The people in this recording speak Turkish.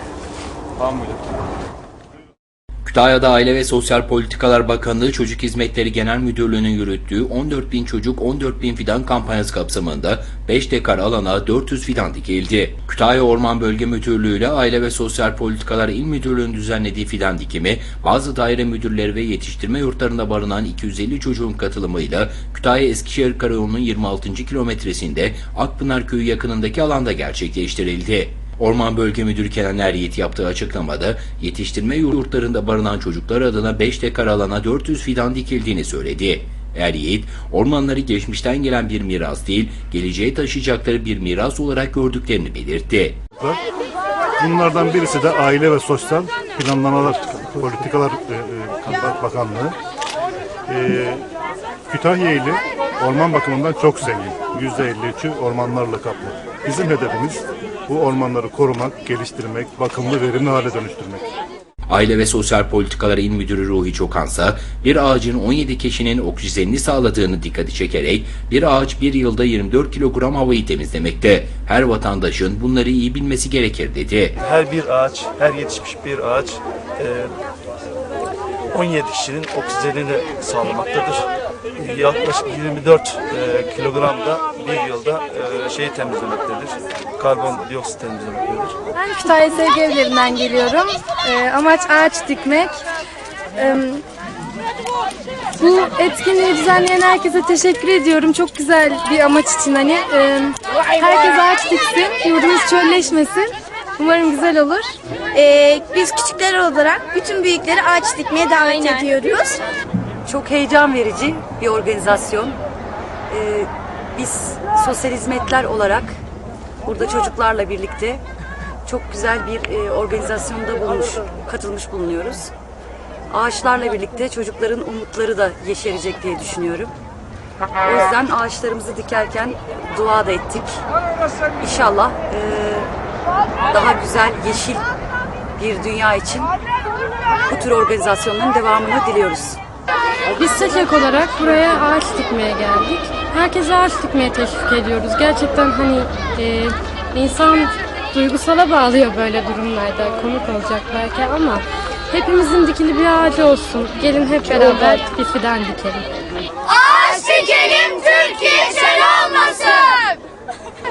Tamam müdür. Kütahya'da Aile ve Sosyal Politikalar Bakanlığı Çocuk Hizmetleri Genel Müdürlüğü'nün yürüttüğü 14 bin çocuk 14 bin fidan kampanyası kapsamında 5 dekar alana 400 fidan dikildi. Kütahya Orman Bölge Müdürlüğü ile Aile ve Sosyal Politikalar İl Müdürlüğü'nün düzenlediği fidan dikimi bazı daire müdürleri ve yetiştirme yurtlarında barınan 250 çocuğun katılımıyla Kütahya Eskişehir Karayolu'nun 26. kilometresinde Akpınar Köyü yakınındaki alanda gerçekleştirildi. Orman Bölge Müdürü Kenan Eryit yaptığı açıklamada yetiştirme yurtlarında barınan çocuklar adına 5 dekar alana 400 fidan dikildiğini söyledi. Eryit, ormanları geçmişten gelen bir miras değil, geleceğe taşıyacakları bir miras olarak gördüklerini belirtti. Bunlardan birisi de Aile ve Sosyal Planlamalar Politikalar e, e, Bakanlığı. E, Kütahya ili orman bakımından çok zengin. %53'ü ormanlarla kaplı. Bizim hedefimiz bu ormanları korumak, geliştirmek, bakımlı, verimli hale dönüştürmek. Aile ve Sosyal Politikalar İl Müdürü Ruhi Çokansa, bir ağacın 17 kişinin oksijenini sağladığını dikkati çekerek, bir ağaç bir yılda 24 kilogram havayı temizlemekte. Her vatandaşın bunları iyi bilmesi gerekir dedi. her bir ağaç, her yetişmiş bir ağaç e, 17 kişinin oksijenini sağlamaktadır. E, Yaklaşık 24 e, kilogram da bir yılda e, şeyi temizlemektedir. Karbondioksit temizlemektedir. Ben Kütahya Sevgi Evlerinden geliyorum. Ee, amaç ağaç dikmek. Ee, bu etkinliği düzenleyen herkese teşekkür ediyorum. Çok güzel bir amaç için hani. Ee, herkes ağaç diksin, yurdumuz çölleşmesin. Umarım güzel olur. Ee, biz küçükler olarak bütün büyükleri ağaç dikmeye davet ediyoruz. Çok heyecan verici bir organizasyon. Ee, biz sosyal hizmetler olarak burada çocuklarla birlikte çok güzel bir e, organizasyonda bulmuş, katılmış bulunuyoruz. Ağaçlarla birlikte çocukların umutları da yeşerecek diye düşünüyorum. O yüzden ağaçlarımızı dikerken dua da ettik. İnşallah e, daha güzel, yeşil bir dünya için bu tür organizasyonların devamını diliyoruz. Biz SEKEK olarak buraya ağaç dikmeye geldik. Herkese ağaç dikmeye teşvik ediyoruz. Gerçekten hani e, insan duygusala bağlıyor böyle durumlarda. Komik olacak belki ama hepimizin dikili bir ağacı olsun. Gelin hep beraber bir fidan dikelim. Ağaç dikelim Türkiye sel olmasın.